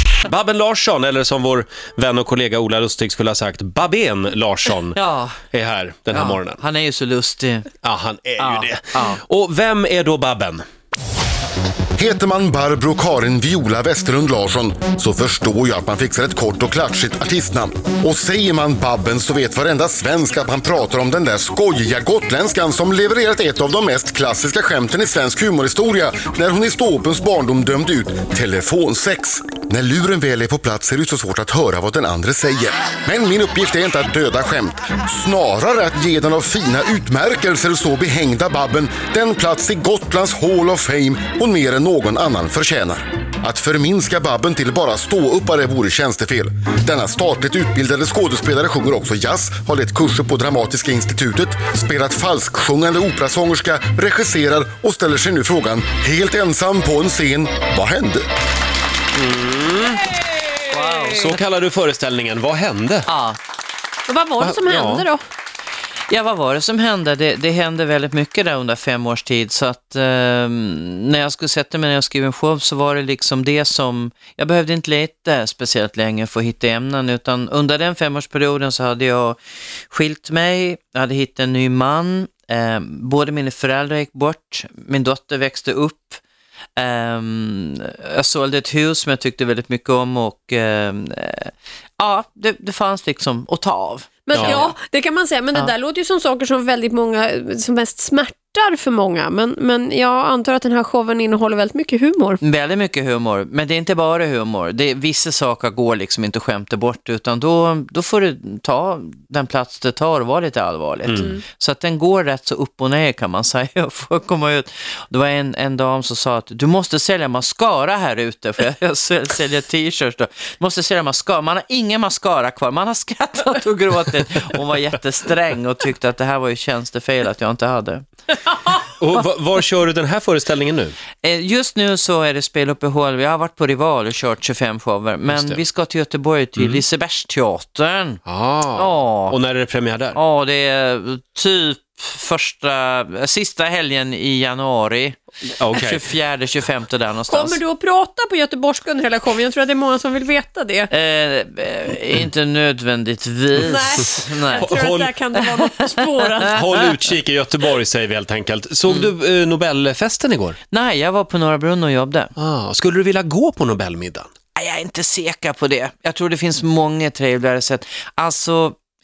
Babben Larsson, eller som vår vän och kollega Ola Lustig skulle ha sagt, Babben Larsson Ja. är här den här morgonen. Han är ju så lustig. Ja, han är Ja, ju det. ja. Och vem är då Babben? Heter man Barbro Karin Viola Westerlund Larsson så förstår jag att man fixar ett kort och klatschigt artistnamn. Och säger man Babben så vet varenda svensk att man pratar om den där skojiga gotländskan som levererat ett av de mest klassiska skämten i svensk humorhistoria när hon i ståuppens barndom dömde ut telefonsex. När luren väl är på plats är det så svårt att höra vad den andra säger. Men min uppgift är inte att döda skämt. Snarare att ge den av fina utmärkelser så behängda Babben den plats i Gotlands Hall of Fame hon mer än någon annan förtjänar. Att förminska Babben till bara ståuppare vore tjänstefel. Denna statligt utbildade skådespelare sjunger också jazz, har lett kurser på Dramatiska institutet, spelat falsksjungande operasångerska, regisserar och ställer sig nu frågan, helt ensam på en scen, vad hände? Så kallar du föreställningen Vad hände? Mm. Ja. Och vad var det som Ja. hände då? ja, vad var det som hände? Det, det hände väldigt mycket där under fem års tid. Så att ehm, när jag skulle sätta mig ner och skriva en show så var det liksom det som... Jag behövde inte leta speciellt länge för att hitta ämnen, utan under den femårsperioden så hade jag skilt mig, jag hade hittat en ny man, eh, både mina föräldrar gick bort, min dotter växte upp, Ehm, jag sålde ett hus som jag tyckte väldigt mycket om och ehm, eh, ja, det, det fanns liksom att ta av. Men Ja. ja. det kan man säga. Men det där låter ju som saker som väldigt många, som mest smärtar för många. Men, men jag antar att den här showen innehåller väldigt mycket humor. Väldigt mycket humor, men det är inte bara humor. Det, vissa saker går liksom inte att skämta bort, utan då, då får du ta den plats det tar och vara lite allvarligt. Så att den går rätt så upp och ner kan man säga, för att komma ut. Det var en, en dam som sa att du måste sälja mascara här ute, för jag, jag säl- säljer t-shirts. Då. Du måste sälja mascara, man har ingen mascara kvar, man har skrattat och gråtit. Hon var jättesträng och tyckte att det här var ju tjänstefel att jag inte hade. Och va- var kör du den här föreställningen nu? Eh, Just nu så är det speluppehåll. Jag har varit på Rival och kört 25 shower, men vi ska till Göteborg till Lisebergsteatern. Ja. Mm. Ah. Och när är det premiär där? Ah. Ja, det är typ första, sista helgen i januari. Okej. 24-25 där någonstans. Kommer du att prata på göteborgska under hela showen? Jag tror att det är många som vill veta det. Eh, eh, inte nödvändigtvis. Nej. Jag tror Håll- att där kan det vara något spårat. Håll utkik i Göteborg säger vi helt enkelt. Såg Mm. du eh, Nobelfesten igår? Nej, jag var på Norra Brunn och jobbade. Ah, skulle du vilja gå på Nobelmiddagen? Nej, Jag är inte säker på det. Jag tror det finns många trevligare sätt. Alltså,